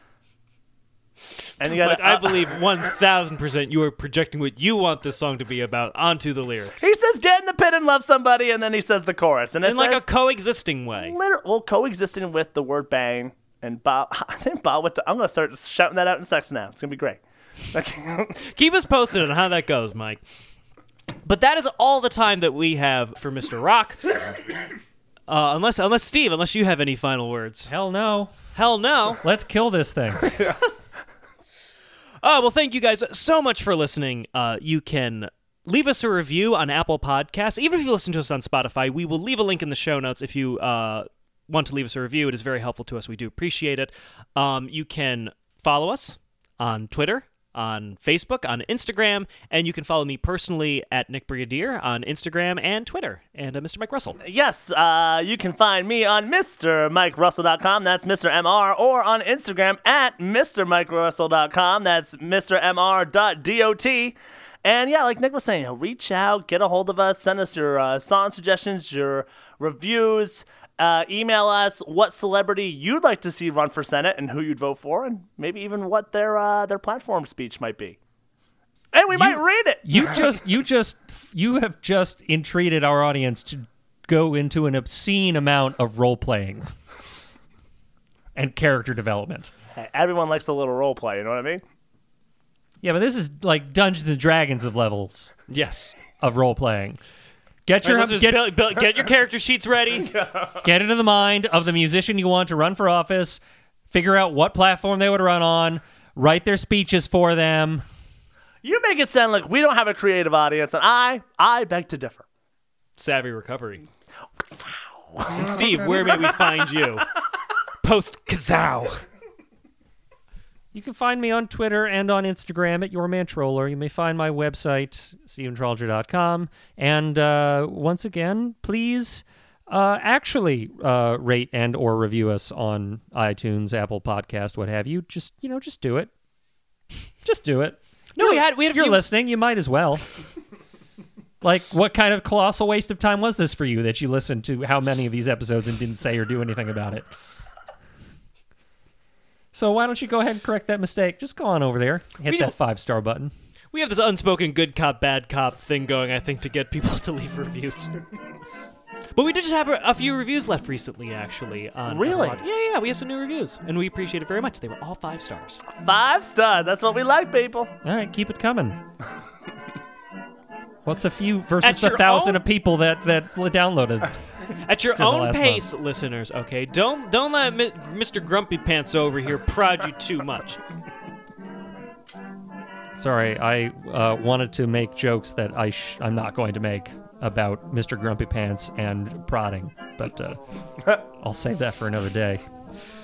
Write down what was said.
And you gotta, But I believe 1000% you are projecting what you want this song to be about onto the lyrics. He says, "Get in the pit and love somebody," and then he says the chorus, and it's In like a says, coexisting way. liter- well, coexisting with the word "bang" and "bow." I think "bow" with the. I'm gonna start shouting that out in sex now. It's gonna be great. Okay. Keep us posted on how that goes, Mike. But that is all the time that we have for Mr. Rock. Uh, unless, unless Steve, unless you have any final words. Hell no. Hell no. Let's kill this thing. Oh, well, thank you guys so much for listening. Uh, you can leave us a review on Apple Podcasts. Even if you listen to us on Spotify, we will leave a link in the show notes if you uh, want to leave us a review. It is very helpful to us. We do appreciate it. Um, you can follow us on Twitter. On Facebook, on Instagram, and you can follow me personally at Nick Brigadier on Instagram and Twitter, and uh, Mr. Mike Russell. yes, uh, you can find me on MrMikeRussell.com. That's Mr. Mr. Or on Instagram at MrMikeRussell.com. That's Mr. MrMr.dot. And yeah, like Nick was saying, you know, reach out, get a hold of us, send us your uh, song suggestions, your reviews. Uh, email us what celebrity you'd like to see run for Senate and who you'd vote for, and maybe even what their uh, their platform speech might be. And we might read it. You just, you just, you have just entreated our audience to go into an obscene amount of role playing and character development. Everyone likes a little role play. You know what I mean? Yeah, but this is like Dungeons and Dragons of levels Yes. of role playing. Get your Listeners, get, build- build- get your character sheets ready. get into the mind of the musician you want to run for office. Figure out what platform they would run on. Write their speeches for them. You make it sound like we don't have a creative audience, and I, I beg to differ. Savvy recovery. And Steve, where may we find you? Post Kazow. You can find me on Twitter and on Instagram at YourManTroller. You may find my website, steventrolger.com. And uh, once again, please uh, actually uh, rate and or review us on iTunes, Apple Podcast, what have you. Just, you know, just do it. Just do it. No, we had we had a If you're few- listening, you might as well. like, what kind of colossal waste of time was this for you that you listened to how many of these episodes and didn't say or do anything about it? So why don't you go ahead and correct that mistake? Just go on over there, hit don't- that five star button. we have this unspoken good cop bad cop thing going. I think to get people to leave reviews. But we did just have a, a few reviews left recently, actually. On Really? on- yeah, yeah. We have some new reviews, and we appreciate it very much. They were all five stars. Five stars. That's what we like, people. All right, keep it coming. What's a few At versus a your thousand own- of people that that downloaded? At your the own last pace, listeners. Okay, don't don't let Mi- Mr. Grumpy Pants over here prod you too much. Sorry, I uh, wanted to make jokes that I sh- I'm not going to make about Mr. Grumpy Pants and prodding, but uh, I'll save that for another day.